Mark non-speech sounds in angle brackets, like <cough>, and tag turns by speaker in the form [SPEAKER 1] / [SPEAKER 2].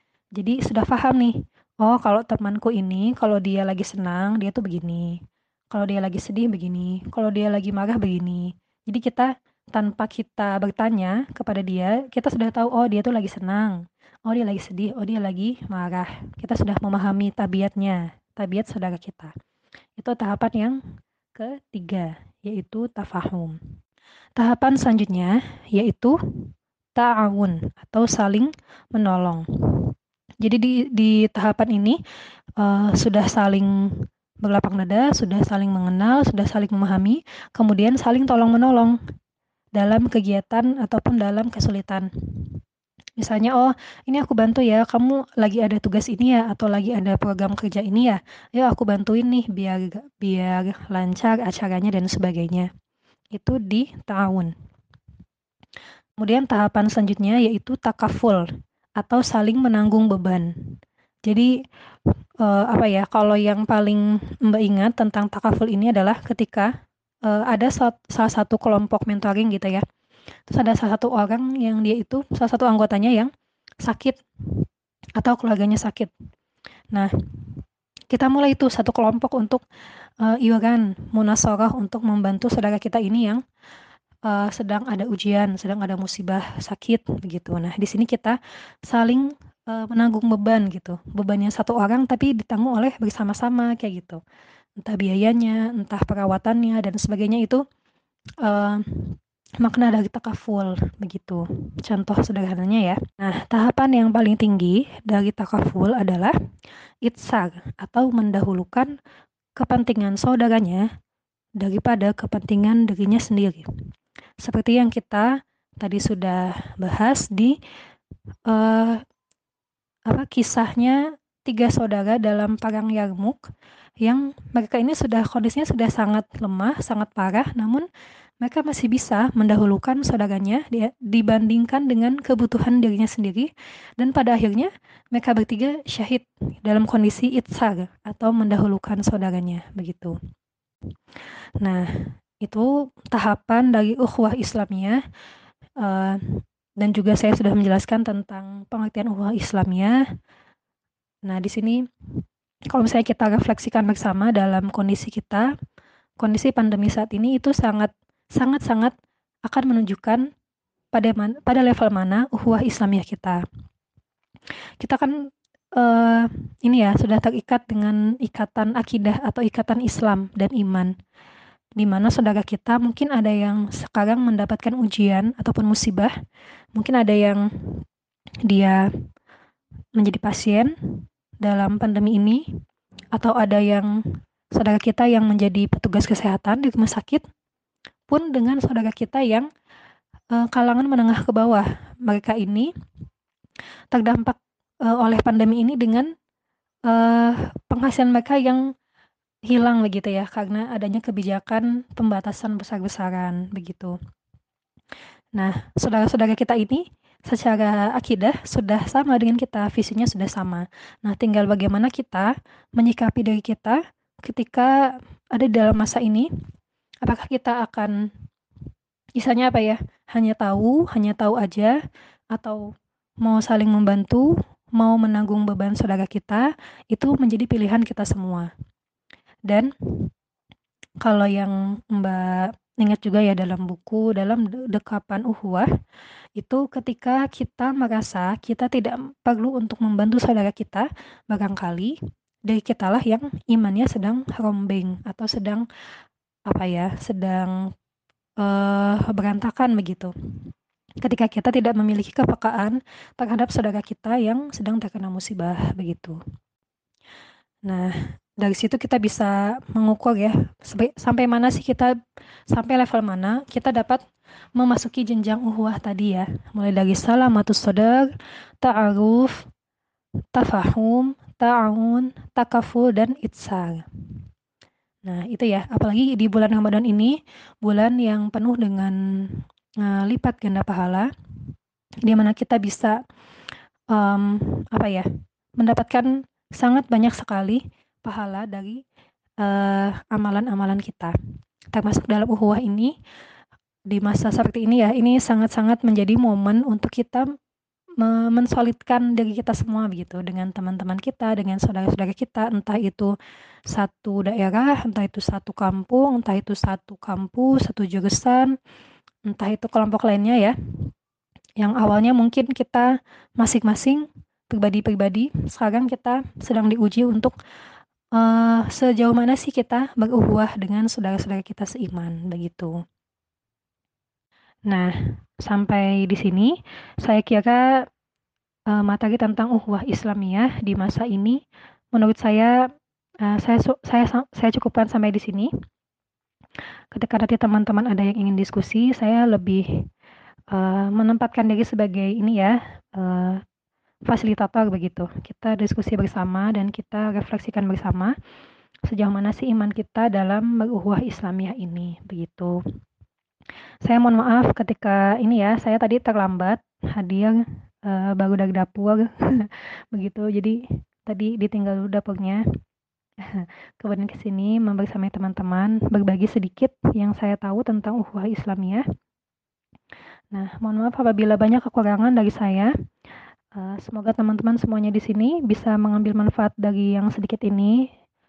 [SPEAKER 1] Jadi sudah paham nih, oh kalau temanku ini kalau dia lagi senang dia tuh begini kalau dia lagi sedih begini kalau dia lagi marah begini Jadi kita tanpa kita bertanya kepada dia, kita sudah tahu oh dia tuh lagi senang, oh dia lagi sedih, oh dia lagi marah. Kita sudah memahami tabiatnya, tabiat saudara kita. Itu tahapan yang ketiga, yaitu tafahum. Tahapan selanjutnya yaitu ta'awun atau saling menolong. Jadi di, di tahapan ini uh, sudah saling berlapang dada, sudah saling mengenal, sudah saling memahami, kemudian saling tolong menolong dalam kegiatan ataupun dalam kesulitan. Misalnya, oh ini aku bantu ya, kamu lagi ada tugas ini ya, atau lagi ada program kerja ini ya, ya aku bantuin nih biar biar lancar acaranya dan sebagainya. Itu di tahun. Kemudian tahapan selanjutnya yaitu takaful atau saling menanggung beban. Jadi uh, apa ya? Kalau yang paling Mbak ingat tentang takaful ini adalah ketika uh, ada salah satu kelompok mentoring gitu ya. Terus ada salah satu orang yang dia itu salah satu anggotanya yang sakit atau keluarganya sakit. Nah, kita mulai itu satu kelompok untuk uh, iuran munasoroh untuk membantu saudara kita ini yang uh, sedang ada ujian, sedang ada musibah, sakit begitu. Nah, di sini kita saling uh, menanggung beban gitu. Bebannya satu orang tapi ditanggung oleh bersama-sama kayak gitu entah biayanya, entah perawatannya dan sebagainya itu uh, makna dari takaful begitu. Contoh sederhananya ya. Nah, tahapan yang paling tinggi dari takaful adalah itsar atau mendahulukan kepentingan saudaranya daripada kepentingan dirinya sendiri. Seperti yang kita tadi sudah bahas di uh, apa kisahnya tiga saudara dalam perang Yarmuk yang mereka ini sudah kondisinya sudah sangat lemah, sangat parah, namun mereka masih bisa mendahulukan saudaranya dibandingkan dengan kebutuhan dirinya sendiri dan pada akhirnya mereka bertiga syahid dalam kondisi itsar atau mendahulukan saudaranya begitu. Nah, itu tahapan dari ukhuwah Islamiyah uh, dan juga saya sudah menjelaskan tentang pengertian ukhuwah Islamiyah. Nah, di sini kalau misalnya kita refleksikan bersama dalam kondisi kita, kondisi pandemi saat ini itu sangat sangat sangat akan menunjukkan pada man, pada level mana uhuah Islamiyah kita. Kita kan uh, ini ya sudah terikat dengan ikatan akidah atau ikatan Islam dan iman. Di mana saudara kita mungkin ada yang sekarang mendapatkan ujian ataupun musibah, mungkin ada yang dia menjadi pasien, dalam pandemi ini. Atau ada yang saudara kita yang menjadi petugas kesehatan di rumah sakit. Pun dengan saudara kita yang uh, kalangan menengah ke bawah. Mereka ini terdampak uh, oleh pandemi ini dengan uh, penghasilan mereka yang hilang begitu ya karena adanya kebijakan pembatasan besar-besaran begitu. Nah, saudara-saudara kita ini secara akidah sudah sama dengan kita, visinya sudah sama. Nah, tinggal bagaimana kita menyikapi diri kita ketika ada dalam masa ini. Apakah kita akan misalnya apa ya? Hanya tahu, hanya tahu aja atau mau saling membantu, mau menanggung beban saudara kita, itu menjadi pilihan kita semua. Dan kalau yang Mbak ingat juga ya dalam buku, dalam dekapan uhuah, itu ketika kita merasa kita tidak perlu untuk membantu saudara kita, barangkali dari kitalah yang imannya sedang rombeng atau sedang apa ya, sedang uh, berantakan begitu. Ketika kita tidak memiliki kepekaan terhadap saudara kita yang sedang terkena musibah begitu. Nah, dari situ kita bisa mengukur ya sampai, mana sih kita sampai level mana kita dapat memasuki jenjang uhuah tadi ya. Mulai dari salamatus sodar ta'aruf tafahum ta'awun takaful dan itsar. Nah itu ya. Apalagi di bulan Ramadan ini bulan yang penuh dengan uh, lipat ganda pahala di mana kita bisa um, apa ya mendapatkan sangat banyak sekali pahala dari uh, amalan-amalan kita. Termasuk dalam uhuah ini di masa seperti ini ya, ini sangat-sangat menjadi momen untuk kita me mensolidkan diri kita semua begitu dengan teman-teman kita, dengan saudara-saudara kita, entah itu satu daerah, entah itu satu kampung, entah itu satu kampus, satu jurusan, entah itu kelompok lainnya ya. Yang awalnya mungkin kita masing-masing pribadi-pribadi, sekarang kita sedang diuji untuk uh, sejauh mana sih kita beruhuah dengan saudara-saudara kita seiman begitu. Nah, sampai di sini saya kira uh, materi tentang uhuah Islamiyah di masa ini menurut saya uh, saya saya saya cukupkan sampai di sini. Ketika nanti teman-teman ada yang ingin diskusi, saya lebih uh, menempatkan diri sebagai ini ya uh, fasilitator begitu. Kita diskusi bersama dan kita refleksikan bersama sejauh mana sih iman kita dalam beruhuah Islamiyah ini begitu. Saya mohon maaf ketika ini ya, saya tadi terlambat hadir uh, baru dari dapur <laughs> begitu. Jadi tadi ditinggal dulu dapurnya. <laughs> Kemudian ke sini membersamai teman-teman berbagi sedikit yang saya tahu tentang ukhuwah Islamiyah. Nah, mohon maaf apabila banyak kekurangan dari saya. Uh, semoga teman-teman semuanya di sini bisa mengambil manfaat dari yang sedikit ini.